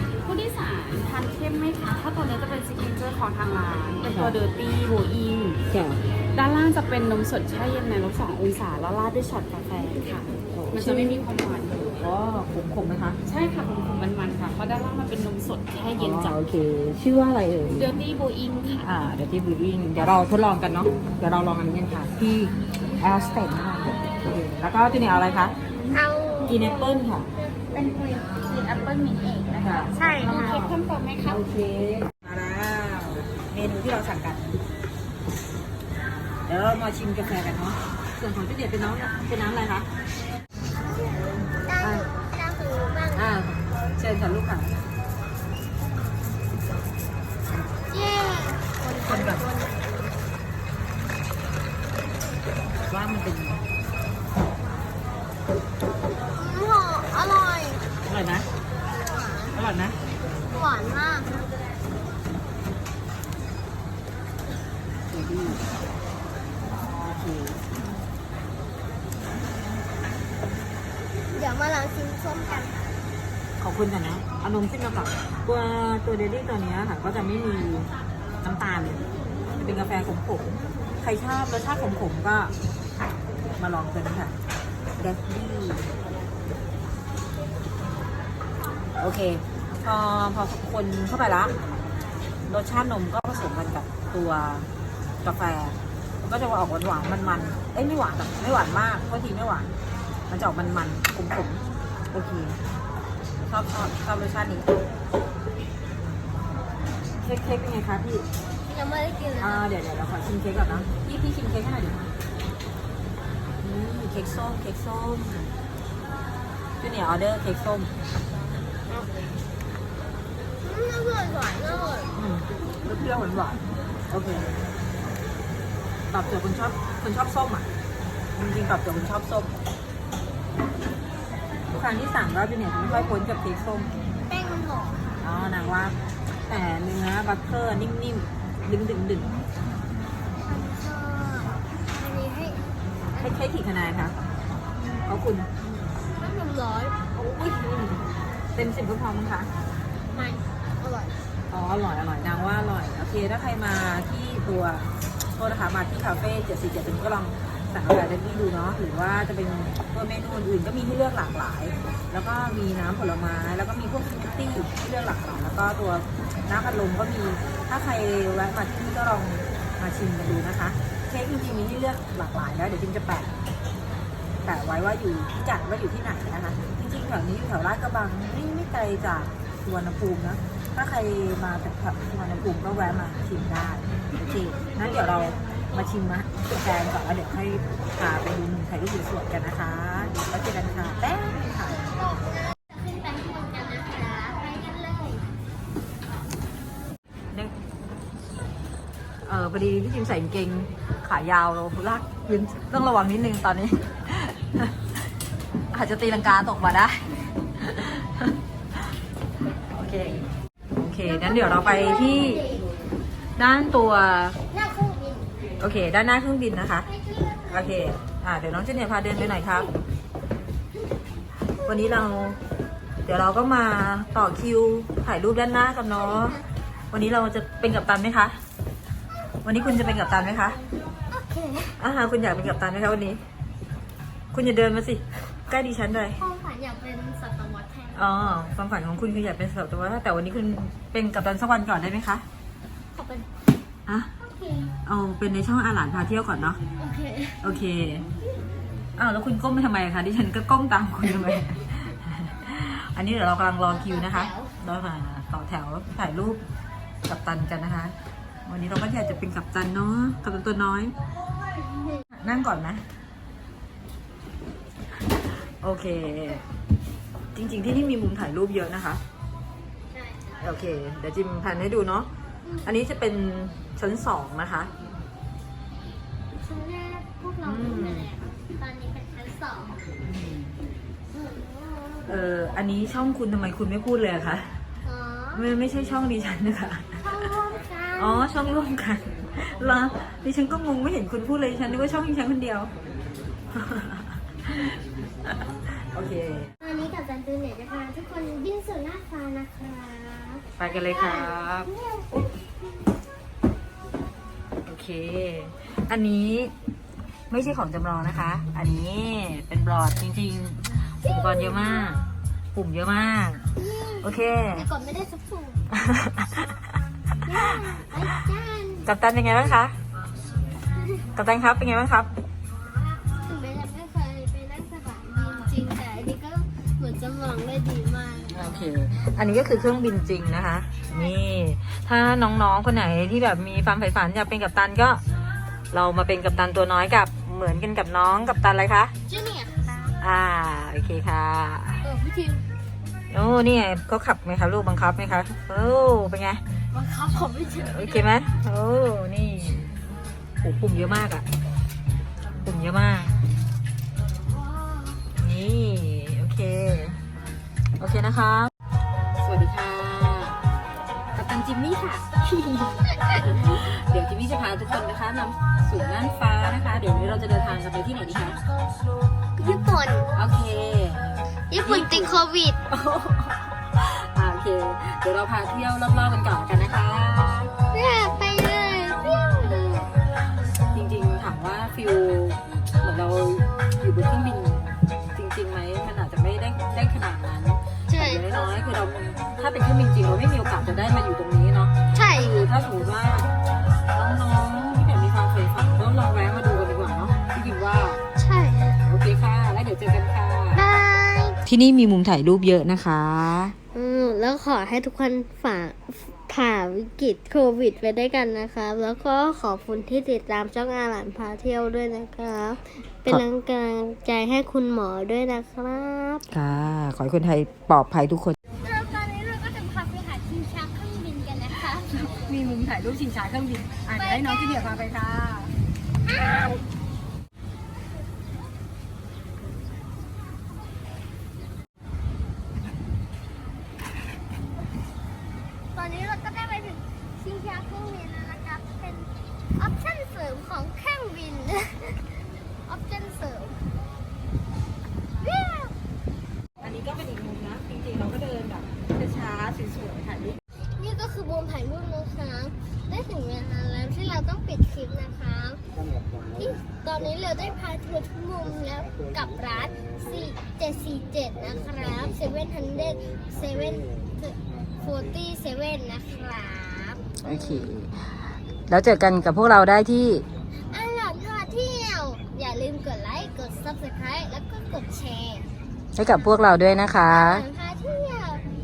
ผู้โดยสารทานเข้มไหมคะ ถ้าตัวนี้จะเป็นซิกเนเจอร์ของทางร้าน เป็นตัวเดอร์ตี้โบอิงค่ะด้านล่างจะเป็นนมสดแช่เย็นในลบสององศาแล้วราดด้วยช็อตกาแฟค่ะ มันจะไม่มีความหวานอ๋อขมขมๆไหมคะใช่ค่ะผมมันมันๆค่ะ เพราะด้านล่างมันเป็นนมสดแช่เย็นอ๋จัอดโอเค ชื่อว่าอะไรเอ่ย เดอร์ตี้โบอิงค่ะ อ่าเดี๋ยวที่บูวิ่งเดี๋ยวเราทดลองกันเนาะเดี๋ยวเราลองอันนี้กันค่ะ ที่แอสเตนนะคะโอเคแล้วก็ที่นี่เอาอะไรคะเอากินแอปเปิ้ลค่ะ เป็นกรีนเป็นแอปเปิลมินเอกนะคะค่ะใช่เอาค่ะเค้กเพิ่มเติมไหมคะ โอเค มาแล้วเมนูที่เราสั่งกัน เดี๋ยวเรามาชิมกาแฟกันเนาะส่วนของพี่เดียเป็นน้ำเป็นน้ำอะไรคะ เชิญค่ะลูกค่ะเย้คนแบบว่ามันเป็นหอมอร่อย อร่อยนะ อร่อยนะ หวานมาก โอเค เดี๋ยวมาลองชิมส้มกัน ขอบ คุณกันนะเอานมขึ้นมาก่อนตัวตัวเดลี่ตัวนี้ค่ะก็จะไม่มีน้ำตาลเลยจะเป็นกาแฟขมๆใครชอบรสชาติขมๆก็มาลองกันค่ะเดลี่โอเค พอพอคนเข้าไปละรสชาตินมก็ผสมกันกับตัวกาแฟมันก็จะออกหวานหวานๆมันๆเอ้ยไม่หวานหรอกไม่หวานมากเพราะทีไม่หวาน มันจะออกมันๆขมๆโอเค ชอบชอบชอบรสชาตินี้เค้กเค้กเป็นไงคะพี่ยังไม่ได้กินเลยอ่าเดี๋ยวเดี๋ยวเราขอชิมเค้กก่อนนะพี่พี่ชิมเค้กให้หน่อยดิอืมเค้กส้มเค้กส้มจูเนียร์ออเดอร์เค้กส้มอืมอร่อยหวานอร่อยอืมรสเปรี้ยวหวานหวานๆโอเคตอบโจทย์คนชอบคนชอบส้มอะจริงๆตอบโจทย์คนชอบส้มทุก ครั้งที่สั่งก็จูเนียร์จะไม่ค่อยพ้นกับเค้กส้มแป้งมันหอมอ๋อนางว่า แต่เนื้อบัตเตอร์นิ่มๆ ดึงดึงดึงอันนี้ให้ให้ให้กี่คะแนนคะเอาคุณให้หนึ่งร้อยอุ้ยเต็มสิบก็พอมั้งคะไม่อร่อยอ๋อ อร่อย อร่อย นางว่าอร่อย โอเค ถ้าใครมาที่ตัว โทษนะคะ มาที่คาเฟ่747ก็ลอง สั่งกาแฟเดลี่ดูเนาะหรือว่าจะเป็นตัวเมนูอื่นๆก็มีให้เลือกหลากหลาย แล้วก็มีน้ำผลไม้แล้วก็มีพวกสมูทตี้ที่เลือกหลากหลายแล้วก็ตัวน้ำพัดลมก็มีถ้าใครแวะมาที่นี่ก็ลองมาชิมกันดูนะคะเค้กจริงๆมีให้เลือกหลากหลายแล้วเดี๋ยวจิมจะแปะแปะไว้ว่าอยู่พิกัดว่าอยู่ที่ไหนนะคะจริงๆแถวนี้อยู่แถวลาดกระบังไม่ไม่ไกลจากสุวรรณภูมินะถ้าใครมาจากแถวสุวรรณภูมิก็แวะมาชิมได้โอเคงั้นเดี๋ยวเรามาชิมมะ แกงก่อนแล้วเดี๋ยวให้พาไปดูมุมถ่ายรูปสวยๆกันนะคะเดี๋ยวก็เจอกันค่ะแป๊บนึงค่ะขึ้นไปข้างบนกันนะคะไปกันเลยเนี่ยเออพอดีพี่จิมใส่กางเกงขายาวเราลากยืนต้องระวังนิดนึงตอนนี้ อาจจะตีลังกาตกมาได้ โอเค โอเคงั้นเดี๋ยวเราไปที่ด้านตัว โอเค ด้านหน้าเครื่องบินนะคะไปกันเลยโอเค อ่า เดี๋ยวน้องเจเนียร์พาเดินไปหน่อยครับ วันนี้เรา เดี๋ยวเราก็มาต่อคิวถ่ายรูปด้านหน้ากันเนาะวันนี้เราจะเป็นกัปตันไหมคะ วันนี้คุณจะเป็นกัปตันไหมคะโอเคอาหาคุณอยากเป็นกัปตันไหมคะวันนี้ คุณอย่าเดินมาสิ ใกล้ดิฉันเลยความฝันอยากเป็นสัตวแทนอ๋อ ความฝันของคุณคืออยากเป็นสัตวแพทย์แต่วันนี้คุณเป็นกัปตันสักวันก่อนได้ไหมคะ ขอเป็นอะโอ เคเอาเป็นในช่องอาหลานพาเที่ยวก่อนเนาะ โอเค โอเค อ้าวแล้วคุณก้มไปทำไมคะดิฉันก็ก้มตามคุณทำไม อันนี้เดี๋ยวเรากำลังรอคิวนะคะรอมาต่อแถวถ่ายรูปกับตันกันนะคะ วันนี้เราก็อยากจะเป็นกัปตันเนาะกัปตันตัวน้อย นั่งก่อนนะ โอเค จริง ๆ ที่นี่มีมุมถ่ายรูปเยอะนะคะใช่โอเค เดี๋ยวจิมแพนให้ดูเนาะ อันนี้จะเป็นชั้นสองนะคะ เอออันนี้ช่องคุณทำไมคุณไม่พูดเลยอะคะอ๋อไม่ไม่ใช่ช่องดิฉันนะคะเข้าร่วมกันอ๋อช่องร่วมกันเหรอดิฉันก็งงไม่เห็นคุณพูดเลยดิฉันนึกว่าช่องดิฉันคนเดียว โอเค วันนี้กับจันตูเนี่ยจะพาทุกคนบินสู่น่านฟ้านะคะไปกันเลยครับโอเค อันนี้ไม่ใช่ของจำลองนะคะ อันนี้เป็นบลอดจริงๆ อุปกรณ์เยอะมาก ปุ่มเยอะมาก โอเค แต่กดไม่ได้สักปุ่มไอ้จันกัปตันเป็นไงบ้างคะ กัปตันครับเป็นไงบ้างครับ ถึงแม้จะไม่เคยไปนั่งสนามบินจริงแต่อันนี้ก็เหมือนจำลองได้ดีมาก โอเค อันนี้ก็คือเครื่องบินจริงนะคะ นี่ ถ้าน้องๆ คนไหนที่แบบมีความใฝ่ฝันอยากเป็นกัปตันก็ เรามาเป็นกัปตันตัวน้อยกับเหมือนกันกับน้องกัปตันอะไรคะจูเนียร์ ค่ะอ่าโอเคค่ะเออพี่ทิมโอ้นี่ไงก็ขับไหมคะลูกบังคับไหมคะโอ้เป็นไงบังคับผมไม่เจอโอเคไหมโอ้นี่โอ้ปุ่มเยอะมากอะปุ่มเยอะมาก นี่ โอเค โอเคนะคะ จิมมี่ค่ะ เดี๋ยวจิมมี่จะพาทุกคนนะคะนำสู่น่านฟ้านะคะ เดี๋ยววันนี้เราจะเดินทางกันไปที่ไหนดีคะญี่ปุ่น โอเค ญี่ปุ่นติดโควิดอ่าโอเค เดี๋ยวเราพาเที่ยวรอบๆกันก่อนกันนะคะเนี่ยไปเลยเที่ยวเลยจริงๆถามว่าฟิลเหมือนเราอยู่บนเครื่องบินจริงๆไหมมันอาจจะไม่ได้ได้ขนาดนั้นใช่แต่อย่าง น้อยๆคือเราถ้าเป็นเครื่องบินจริงเราไม่มีโอกาสจะได้มาอยู่ตรงนี้เนาะใช่คือถ้าสมมติว่าน้องๆที่แบบมีความใฝ่ฝันก็ลองแวะมาดูกันดีกว่าเนาะพี่คิดว่าใช่โอเคค่ะแล้วเดี๋ยวเจอกันค่ะบายที่นี่มีมุมถ่ายรูปเยอะนะคะ อืมแล้วขอให้ทุกคนฝ่า ผ่าวิกฤตโควิดไปได้วยกันนะครับ แล้วก็ขอบคุณที่ติดตามช่องอาหลานพาเที่ยวด้วยนะครับ เป็นกำลังใจให้คุณหมอด้วยนะครับ ค่ะ ขอให้คนไทยปลอดภัยทุกคนแล้วตอนนี้เราก็จะพาไปหาชิงช้าเครื่องบินกันนะคะมีมุมถ่ายรูปชิงช้าเครื่องบินอะเดี๋ยวให้น้องที่เดียวพาไปค่ะ ตอนนี้เราก็ได้ไปถึงชิงช้าเครื่อง บินแล้วนะครับ เป็นออปชั่นเสริมของเครื่องบิน ออปชั่นเสริมว้าวอันนี้ก็เป็นอีกมุมนะ จริงๆ เราก็เดินแบบช้าๆสวยๆถ่ายรูปนี่ก็คือบูมถ่ายรูปนะคะได้ถึงเวลาแล้วที่เราต้องปิดคลิปนะคะที่ตอนนี้เราได้พาทัวร์ทุกมุมแล้วกับร้าน 4747 นะครับ700 747นะครับ โอเค แล้วเจอกันกับพวกเราได้ที่อันหลังพาเที่ยว อย่าลืมกดไลค์ กด subscribe แล้วก็กดแชร์ให้กับพวกเราด้วยนะคะ อันหลังพาเที่ยว